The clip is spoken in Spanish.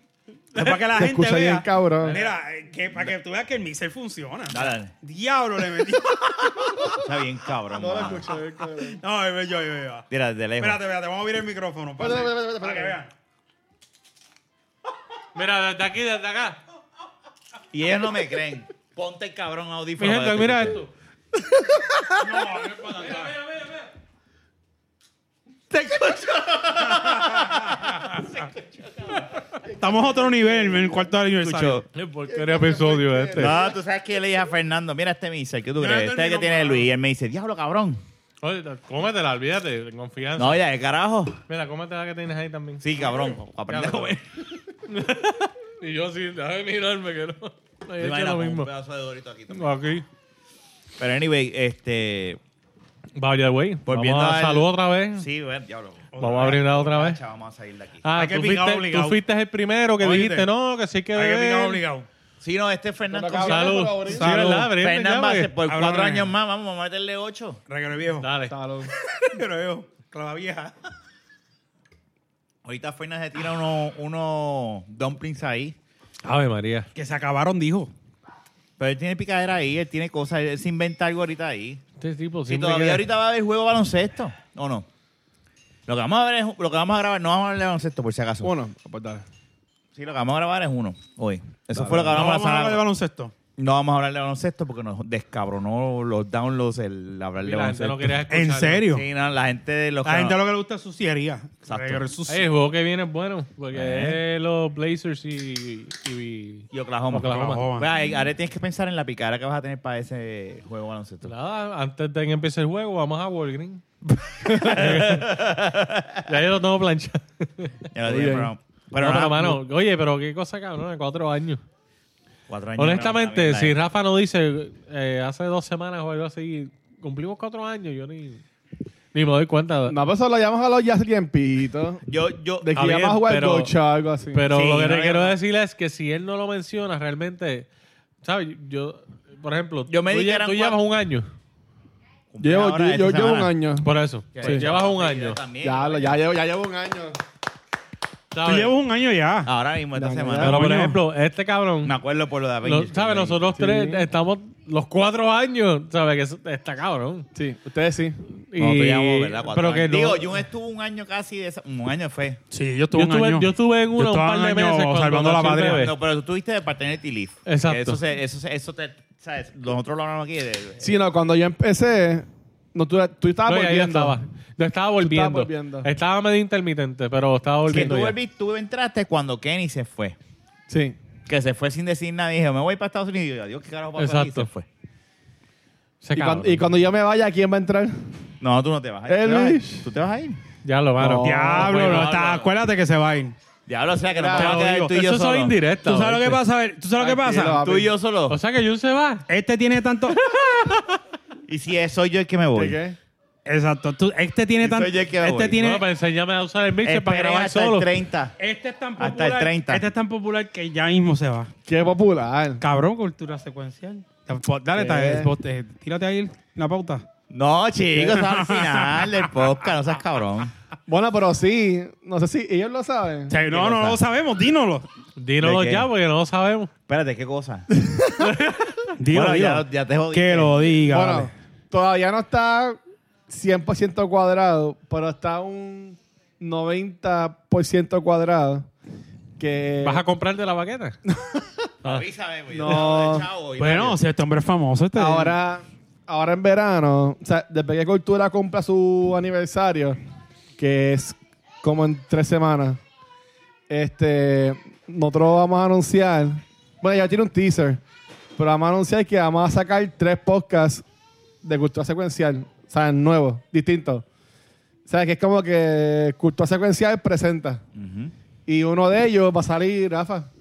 Es para que la Te gente escucha vea. bien cabrón. Mira, eh, que, para que tú veas que el mixer funciona. Dale, dale. Diablo le metí. Está bien cabrón, No lo mano. escucho, es que- No, yo, yo, yo. yo. Mira, de lejos. Espérate, espérate, vamos a abrir el micrófono. Para, Espérate, espérate, espérate, para que vean. espérate. Mira, desde aquí, desde acá. Y ellos no me creen. Ponte el cabrón Mi audífono. gente, para mira escuchar. esto. Estamos a otro nivel en el cuarto de aniversario. Escucho. Porquería episodio este. No, tú sabes que yo le dije a Fernando, mira este mixer, ¿qué tú Ya crees? Este es el que terminó, tiene mano. Luis. Y él me dice, diablo, cabrón. Oye, cómetela, olvídate, en confianza. No, ya, ¿qué carajo? Mira, cómetela que tienes ahí también. Sí, cabrón. Aprende a Ya, comer. Y yo sí, déjame mirarme que no. no he hecho Imagina lo con un mismo. pedazo de dorito aquí también. Aquí. Pero anyway, este... Vaya, güey. Volviendo Vamos a al- salud otra vez. Sí, bueno, diablo. Vamos a abrir una otra vez. Chaval, Vamos a salir de aquí. Ah, Hay que tú picar fuiste, obligado. tú fuiste el primero que Oíste. dijiste, no, que sí que Hay que picar beber. obligado. Sí, no, este es Fernando. Pero acá- Salud. Salud. Sí, Salud. ¿verdad? Abrirme ya, Fernando va a güey. ser por Abre cuatro una años vez. más, vamos a meterle ocho. Regalo viejo. Dale. Ah, Salud. Regalo viejo. Clava vieja. Ahorita Fernández se tira unos uno dumplings ahí. Ave María. Que se acabaron, dijo. Pero él tiene picadera ahí, él tiene cosas, él se inventa algo ahorita ahí. Este tipo Si siempre todavía queda- ahorita va a haber juego de baloncesto, ¿o no? Lo que vamos a ver es, lo que vamos a grabar, no vamos a hablar de baloncesto por si acaso. Bueno, pues dale. Sí, lo que vamos a grabar es uno hoy. Eso fue lo que no hablamos la vamos a semana hablar de baloncesto. No vamos a hablar de baloncesto porque nos descabronó los downloads el hablar Y de la gente baloncesto. no quería escucharlo. ¿En serio? Sí, no, la gente de los La que gente no- lo que le gusta es suciería. Exacto. Regalo es sucio. Ey, el juego que viene es bueno, porque Eh. es los Blazers y, y- y Oklahoma. Oklahoma. Oklahoma. Pues, ahí- ahora tienes que pensar en la picadera que vas a tener para ese juego de baloncesto. Nada, antes de que empiece el juego, vamos a Walgreens. ya yo lo tengo planchado. Ya lo dije, bien. pero, Pero, pero nada, mano, oye, pero qué cosa cabrón, cuatro años. cuatro años, Honestamente, pero- si Rafa no dice eh, hace dos semanas o algo así, cumplimos cuatro años, yo ni, ni me doy cuenta. No, pues eso lo llamamos a los ya hace tiempito. Yo, yo, De Ah, que íbamos a bien, jugar pero- gocha o algo así. Pero Sí, lo que no, te yo- quiero decir es que si él no lo menciona, realmente, ¿sabes? Yo, por ejemplo, Yo me tú, di que lle- eran tú llevas cuatro. un año. yo llevo, Ahora, yo- esta yo llevo un semana. año. Por eso. Ya, Pues ya. llevas un Sí, año. yo también. Ya, lo- ya, llevo, ya llevo un año. Tú ¿sabes? llevas un año ya. Ahora mismo, esta Ya, semana. ya. Pero, por Coño. ejemplo, este cabrón, Me acuerdo por lo de lo- Avengers. ¿sabes? Nosotros Sí. tres estamos los cuatro años, ¿sabes? Que eso- está cabrón. Sí, ustedes sí. Y, No, te llamo, ¿verdad? Cuatro pero que años. Digo, no- Jun estuvo un año casi de esa- Un año fue. Sí, yo yo, estuve un estuve, año. yo estuve en Yo una un estaba par un de año meses cuando salvando la nació el patria. bebé. No, pero tú tuviste de Paternity Leaf. Exacto. Eso, se, eso, se- eso te... ¿Sabes? Nosotros lo hablamos aquí. De, de- Sí, no, cuando yo empecé, no, tú, tú estabas No, ya yo volviendo. estaba. Yo estaba volviendo. estabas volviendo. Estaba medio intermitente, pero estaba que volviendo tú, ya. volviste, tú entraste cuando Kenny se fue. Sí. Que se fue sin decir nada. Dije, me voy para Estados Unidos. Y yo, Dios, ¿qué carajo pasó aquí? Exacto. Y se fue. Ese Y cuando, cabrón. y cuando yo me vaya, ¿quién va a entrar? No, tú no te vas a ir. ¿Tú Eh, te vas a ir? Luis. ¿Tú te vas a ir? Ya lo mano. No. Diablo, Pues, no, no, está- no, no. acuérdate que se va a ir. Diablo, o sea que nos vamos Te a lo quedar digo. tú y yo Eso son solo. indirectas. ¿Tú sabes lo que ¿oíste? pasa? A ver, ¿Tú sabes lo que pasa? Tranquilo. Tú y yo solo. O sea que Jun se va. Este tiene tanto... Y si es- soy yo el que me voy. ¿Qué? Exacto. tú- este tiene Y tanto... soy yo el que me Este voy. tiene... No, para enseñarme a usar el mixer para Esperen grabar hasta solo. el 30. Este es tan Hasta el popular... 30. Este es tan popular que ya mismo se va. Qué popular. Cabrón, cultura secuencial. Pues, Dale, ¿Qué? ta- bote, tírate ahí la pauta. No, chicos, estamos al final del podcast, no seas cabrón. Bueno, pero sí, no sé si ellos lo saben. O sea, no, no, cosa? lo sabemos, dínoslo. Dínoslo ¿De qué? ya porque no lo sabemos. Espérate, ¿qué cosa? Dilo, Bueno, ya dilo. lo- ya te jodí. Que lo diga. bueno, vale. todavía no está 100% cuadrado, pero está un 90% cuadrado. Que ¿Vas a comprar de la baqueta? Ah. Avísame, pues, güey. No. Chao, y Bueno, si este hombre es famoso, este. ahora, ahora en verano, o sea, desde que Cultura compra su aniversario, que es como en tres semanas, este, nosotros vamos a anunciar, bueno, ya tiene un teaser, pero vamos a anunciar que vamos a sacar tres podcasts de Cultura Secuencial, o sea, nuevos, distintos. O sea, que es como que Cultura Secuencial presenta. Ujú. Y uno de ellos va a salir, Rafa.